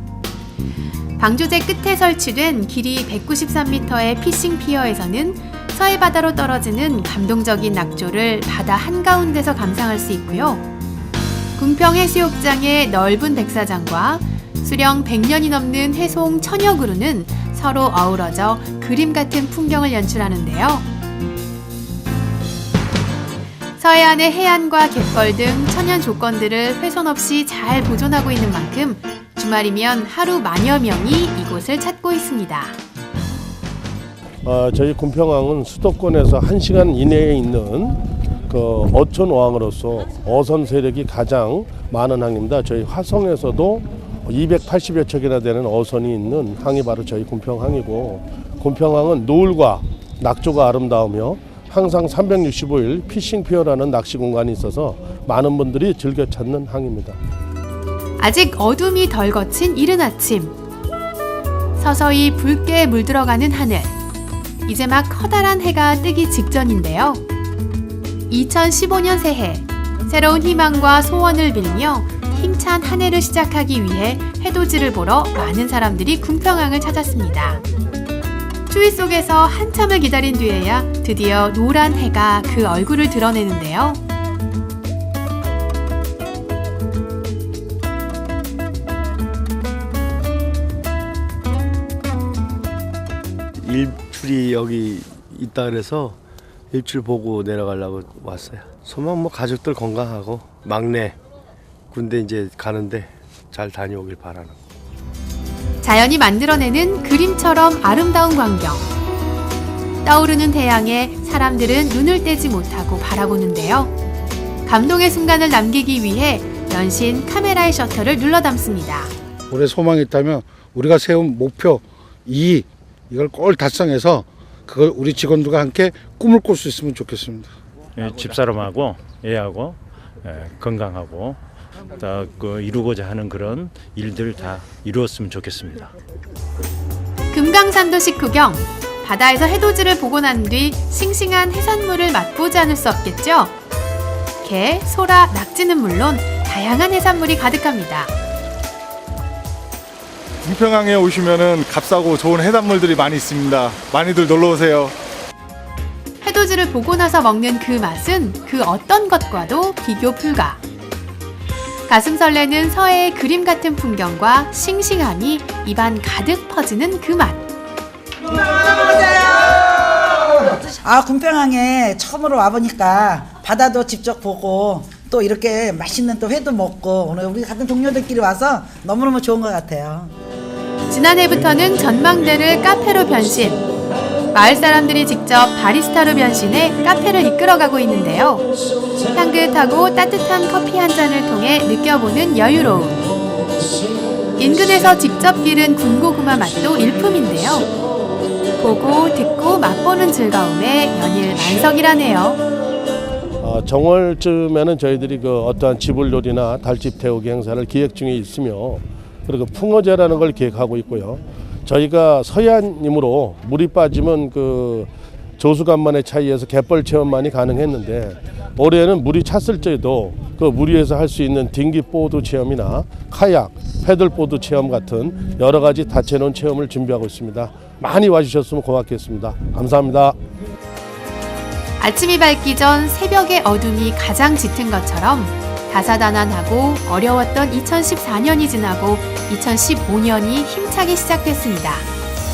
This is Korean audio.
방조제 끝에 설치된 길이 193m의 피싱 피어에서는 서해 바다로 떨어지는 감동적인 낙조를 바다 한가운데서 감상할 수 있고요. 궁평 해수욕장의 넓은 백사장과 수령 100년이 넘는 해송 천여 그루는 서로 어우러져 그림 같은 풍경을 연출하는데요. 서해안의 해안과 갯벌 등 천연 조건들을 훼손 없이 잘 보존하고 있는 만큼 주말이면 하루 만여 명이 이곳을 찾고 있습니다. 어, 저희 군평항은 수도권에서 1시간 이내에 있는 그 어촌 어항으로서 어선 세력이 가장 많은 항입니다. 저희 화성에서도 280여 척이나 되는 어선이 있는 항이 바로 저희 군평항이고 군평항은 노을과 낙조가 아름다우며 항상 365일 피싱 피어라는 낚시 공간이 있어서 많은 분들이 즐겨 찾는 항입니다. 아직 어둠이 덜 거친 이른 아침. 서서히 붉게 물들어가는 하늘. 이제 막 커다란 해가 뜨기 직전인데요. 2015년 새해. 새로운 희망과 소원을 빌며 힘찬 한 해를 시작하기 위해 해돋이를 보러 많은 사람들이 궁평항을 찾았습니다. 추위 속에서 한참을 기다린 뒤에야 드디어 노란 해가 그 얼굴을 드러내는데요. 일출이 여기 있다 그래서 일출 보고 내려가려고 왔어요. 소망 뭐 가족들 건강하고 막내 군대 이제 가는데 잘 다녀오길 바라는. 자연이 만들어내는 그림처럼 아름다운 광경. 떠오르는 태양에 사람들은 눈을 떼지 못하고 바라보는데요. 감동의 순간을 남기기 위해 연신 카메라의 셔터를 눌러 담습니다. 올해 소망이 있다면 우리가 세운 목표 2 이걸 꼭 달성해서 그걸 우리 직원들과 함께 꿈을 꿀 수 있으면 좋겠습니다. 예, 집사람하고 애하고 예, 건강하고 다그 이루고자 하는 그런 일들 다 이루었으면 좋겠습니다. 금강산도 식후경. 바다에서 해돋이를 보고 난 뒤 싱싱한 해산물을 맛보지 않을 수 없겠죠? 게, 소라, 낙지는 물론 다양한 해산물이 가득합니다. 궁평항에 오시면은 값싸고 좋은 해산물들이 많이 있습니다. 많이들 놀러 오세요. 해돋이를 보고 나서 먹는 그 맛은 그 어떤 것과도 비교 불가. 가슴 설레는 서해의 그림 같은 풍경과 싱싱함이 입안 가득 퍼지는 그 맛. 아 군평항에 처음으로 와보니까 바다도 직접 보고 또 이렇게 맛있는 또 회도 먹고 오늘 우리 같은 동료들끼리 와서 너무너무 좋은 것 같아요. 지난해부터는 전망대를 카페로 변신. 마을 사람들이 직접 바리스타로 변신해 카페를 이끌어가고 있는데요. 향긋하고 따뜻한 커피 한 잔을 통해 느껴보는 여유로움. 인근에서 직접 기른 군고구마 맛도 일품인데요. 보고 듣고 맛보는 즐거움에 연일 만석이라네요. 어, 정월쯤에는 저희들이 그 어떠한 지불놀이나 달집 태우기 행사를 기획 중에 있으며 그리고 풍어제라는 걸 기획하고 있고요. 저희가 서해안이므로 물이 빠지면 그 조수간만의 차이에서 갯벌 체험만이 가능했는데 올해는 물이 찼을 때도 그물 위에서 할 수 있는 딩기 보드 체험이나 카약, 패들 보드 체험 같은 여러 가지 다채로운 체험을 준비하고 있습니다. 많이 와주셨으면 고맙겠습니다. 감사합니다. 아침이 밝기 전 새벽의 어둠이 가장 짙은 것처럼 다사다난하고 어려웠던 2014년이 지나고 2015년이 힘차게 시작됐습니다.